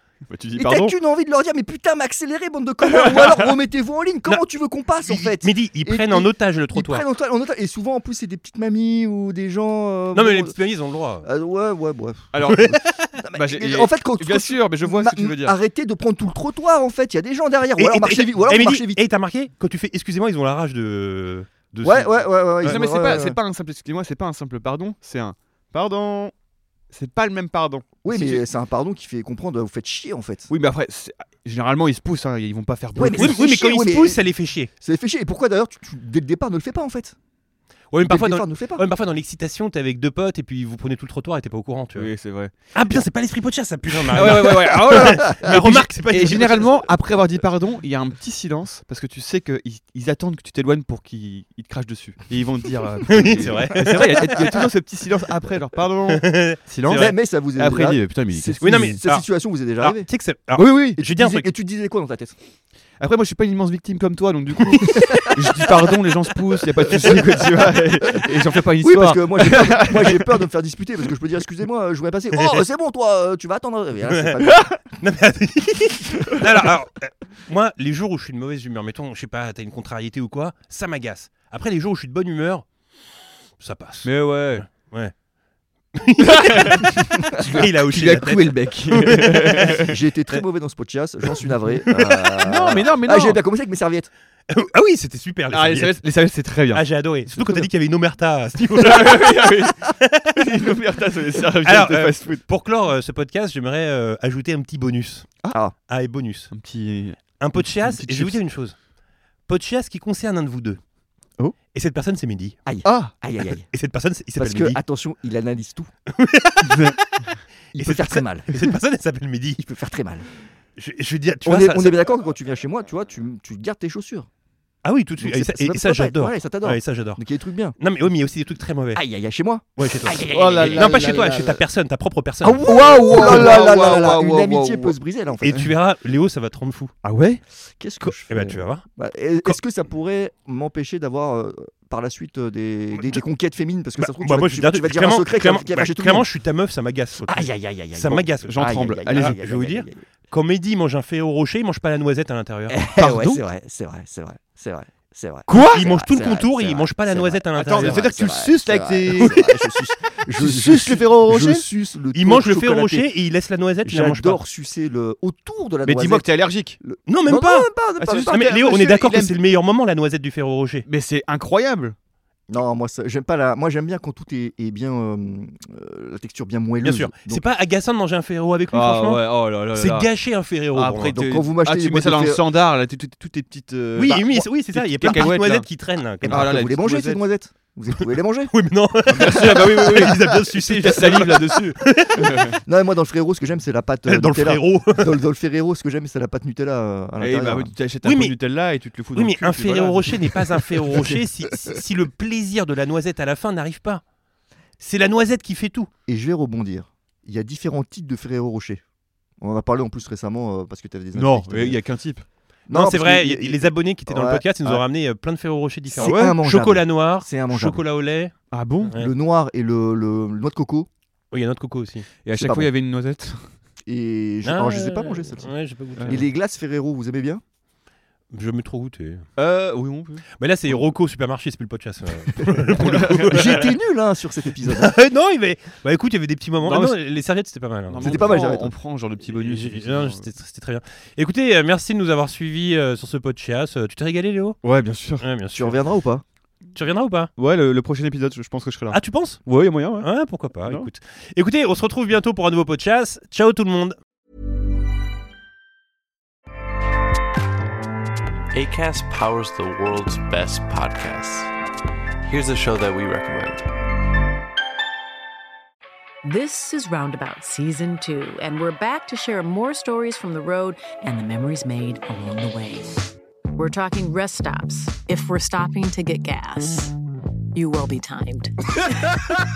Bah, tu dis Et t'as pardon qu'une envie de leur dire Mais putain, mais accélérez, bande de connards. Ou alors remettez-vous en ligne. Comment tu veux qu'on passe en fait Mais dis, ils Et- prennent et- en otage le Ils trottoir. prennent en toi- en otage. Et souvent, en plus, c'est des petites mamies ou des gens. euh, Non, mais bon, les petites mamies, ils ont le droit. euh, ouais, ouais, bref. Alors, Non, mais- Bah, j'ai- mais en fait, quand bien quand- sûr, mais je vois ce que tu ma- veux dire. Arrêtez de prendre tout le trottoir en fait. Il y a des gens derrière. Ou Et- alors et- marchez et- vite. Ou alors eh, mais dis- marchez vite. eh, t'as marqué Quand tu fais excusez-moi, ils ont la rage de. de Ouais, se- ouais, ouais, ouais. Non, mais c'est ouais, pas, ouais. c'est pas un simple excuse-moi, c'est pas un simple pardon, c'est un pardon. C'est pas le même pardon. Oui, Si mais c'est un pardon qui fait comprendre. euh, Vous faites chier en fait. Oui, mais après, c'est- généralement ils se poussent, hein, ils vont pas faire Ouais, beaucoup. Oui, ça oui, fait mais quand chier, ils ouais, se mais- poussent, ça les fait chier. Ça les fait chier. Et pourquoi d'ailleurs, tu- tu- dès le départ, ne le fais pas en fait Ouais, mais Dès le parfois, dans... départ, ne le fais pas. ouais, mais parfois, dans l'excitation, t'es avec deux potes et puis vous prenez tout le trottoir et t'es pas au courant, tu vois. Oui, c'est vrai. Ah, bien, c'est pas l'esprit pot de chasse, ça putain. Ah ouais, ouais, ouais, ouais. Ah, oh là là. Mais remarque, c'est pas l'esprit pot Et de chasse. généralement, après avoir dit pardon, il y a un petit silence parce que tu sais qu'ils ils attendent que tu t'éloignes pour qu'ils ils te crachent dessus. Et ils vont te dire. euh, Oui, c'est vrai. Et C'est vrai, il y, a- il y a toujours ce petit silence après, genre pardon. Silence. C'est vrai. Mais, mais ça vous est Et après, déjà il dit, putain, mais il- C'est- Oui, non, mais- Cette alors- situation vous est déjà Alors, arrivée. tu sais que c'est. alors, Oui, oui. Et je tu vais dire un disais- truc. et tu disais quoi dans ta tête Après, moi, je suis pas une immense victime comme toi, donc du coup, je dis pardon, les gens se poussent, il y a pas de souci, quoi, tu vois. Et, et j'en fais pas une Oui, parce histoire. que moi j'ai peur, moi, j'ai peur de me faire disputer parce que je peux dire excusez-moi, euh, je voudrais Eh Ah, passer. Oh, c'est bon, toi, euh, tu vas attendre. Mais là, c'est pas- Non, mais- alors, alors, euh, moi, les jours où je suis de mauvaise humeur, mettons, je sais pas, t'as une contrariété ou quoi, ça m'agace. Après, les jours où je suis de bonne humeur, ça passe. Mais ouais. Ouais. il a hoché Il a la tête. cloué le bec. J'ai été très mauvais dans ce podcast, j'en suis navré. Euh, Non, mais non, mais non. Ah, j'ai bien commencé avec mes serviettes. Ah oui, c'était super. Les Ah, les serviettes. serviettes, les serviettes, c'est très bien. Ah, j'ai adoré. Surtout quand t'as dit qu'il y avait une omerta à ce niveau-là. Une omerta sur les serviettes Alors, de euh, fast-food. Pour clore euh, ce podcast, j'aimerais euh, ajouter un petit bonus. Ah. Ah, et bonus. Un petit. Un pot de Une chiasse. petite Et je vais vous chips. dire une chose. Pot de chiasse qui concerne un de vous deux. Oh. Et cette personne, c'est Mehdi. Ah Aïe, aïe, aïe. Et cette personne, c'est- il Parce s'appelle que, Mehdi. attention, il analyse tout. Et Il peut c'est faire ça- très mal. Et cette personne, elle s'appelle Mehdi. Il peut faire très mal. Je, je veux dire, tu on vois, est, ça- on ça- est bien d'accord que quand tu viens chez moi, tu vois, tu, tu gardes tes chaussures. Ah oui, tout de suite. Donc, Et c'est- ça, c'est et pas- ça, c'est pas bête. j'adore. Ouais, ça t'adore. Ah, et ça, j'adore. Donc il y a des trucs bien. Non, mais oui, mais il y a aussi des trucs très mauvais. Aïe, aïe, aïe, chez moi. Ouais, chez toi. Aïe, aïe, aïe, Oh là aïe, là non, aïe, pas aïe, chez aïe, toi, aïe, chez aïe. ta personne, ta propre personne. Ah, waouh, Waouh, oh là là là waouh, là, waouh, Une waouh, amitié waouh. peut se briser là en fait. Et tu verras, Léo, ça va te rendre fou. Ah ouais Qu'est-ce que je Eh fais ben, tu vas voir. Bah, est- Est-ce que ça pourrait m'empêcher d'avoir euh, par la suite euh, des, des, des conquêtes féminines Parce que Bah, ça se trouve, bah, tu, moi, vas, je suis tu vas- d'accord, tu vas dire un clairement- secret clairement- qui va chez tout le Clairement, monde. je suis ta meuf, ça m'agace. Aïe, aïe, aïe, aïe. Ça bon. m'agace. J'en Aïe, tremble. aïe, aïe, Allez-y. aïe, aïe, Je vais vous aïe, dire. aïe, aïe, Quand Mehdi mange un fait au rocher, il mange pas la noisette à l'intérieur. aïe. Eh Ouais, Pardon c'est vrai, c'est vrai, c'est vrai, c'est vrai, c'est vrai. Quoi Il C'est mange vrai, tout le c'est vrai, contour et c'est il vrai, mange pas la c'est noisette à Attends, l'intérieur. mais c'est-à-dire que tu le C'est vrai, suces là c'est avec tes. vrai, c'est vrai, je suce- je- Tu je suces le ferro Je rocher suce le Il tour mange le fait au chocolaté. rocher et il laisse la noisette, il la mange pas. J'adore sucer le autour de la Mais noisette. dis-moi que t'es allergique. Non, même Non, pas. non, pas, Ah, pas- c'est juste pas- Non, mais Monsieur, Léo, on est d'accord il que aime- c'est le meilleur moment, la noisette du fer au rocher. Mais c'est incroyable. Non, moi, ça- j'aime pas la. Moi, j'aime bien quand tout est, est bien, euh, euh, la texture bien moelleuse. Bien sûr. Donc, C'est pas agaçant de manger un ferro avec lui, franchement. oh là là. C'est gâché un ferro. pour moi. Après, Donc, t'es- quand vous m'achetez ah, des tu mets boîtes ça de dans le fer- standard, là, toutes toutes tes petites. euh, Oui, bah, oui, mais- oui, c'est ça. Il y a plein de petites cacahuètes, là. noisettes qui traînent. là, eh comme ben, Ah ça. là là, vous les les mangez, ces petites noisettes Vous pouvez les manger Oui, mais non. Ah bah oui, oui, oui. Il a bien sucé. Petite salive là-dessus. Non, mais moi, dans le Ferrero, ce que j'aime, c'est la pâte. euh, Dans le Nutella. frérot. Dans le, dans le Ferrero, ce que j'aime, c'est la pâte Nutella euh, à Eh bah, l'intérieur. oui, tu t'achètes Oui, un pot mais- de Nutella et tu te le fous dans Oui, le mais cul, un puis voilà. ferré au rocher n'est pas un ferré au rocher si, si- si le plaisir de la noisette à la fin n'arrive pas. C'est la noisette qui fait tout. Et je vais rebondir. Il y a différents types de Ferrero Rocher. On en a parlé en plus récemment euh, parce que tu avais des Non, invités qui t'avaient- il y a qu'un type. Non, c'est parce vrai, que- y- les abonnés qui étaient dans Ouais, le podcast, ils nous ouais. ont ramené euh, plein de ferrero rocher différents. C'est immangeable. Chocolat noir, C'est immangeable. chocolat au lait. Ah bon Ouais. Le noir et le, le- le noix de coco. Oui, il y a notre coco aussi. Et à C'est chaque pas fois, il y avait une noisette. Et je, Ah, alors, je sais pas euh, manger celle-ci. Ouais, j'ai pas goûté. Et les glaces Ferrero, vous aimez bien Je me trop goûté. Euh, oui, on peut. Mais là, c'est Rocco Supermarché, c'est plus le podcast. euh. J'étais nul hein, sur cet épisode. non, il y avait- Bah écoute, il y avait des petits moments. Non, Ah mais non, les serviettes, c'était pas mal. hein. Non, mais C'était on pas mal, prend- j'arrête. On prend genre le petit bonus. J'ai- non, C'était c'était très bien. Écoutez, euh, merci de nous avoir suivis euh, sur ce podcast. Euh, Tu t'es régalé, Léo Ouais, bien sûr. Ouais, bien Tu sûr. reviendras ou pas Tu reviendras ou pas Ouais, le, le prochain épisode, je je pense que je serai là. Ah, tu penses ouais, il y a moyen, ouais. Ouais, pourquoi pas, Non. écoute. Écoutez, on se retrouve bientôt pour un nouveau podcast. Ciao tout le monde. ACAST powers the world's best podcasts. Here's a show that we recommend. This is Roundabout Season 2, and we're back to share more stories from the road and the memories made along the way. We're talking rest stops, if we're stopping to get gas. You will be timed.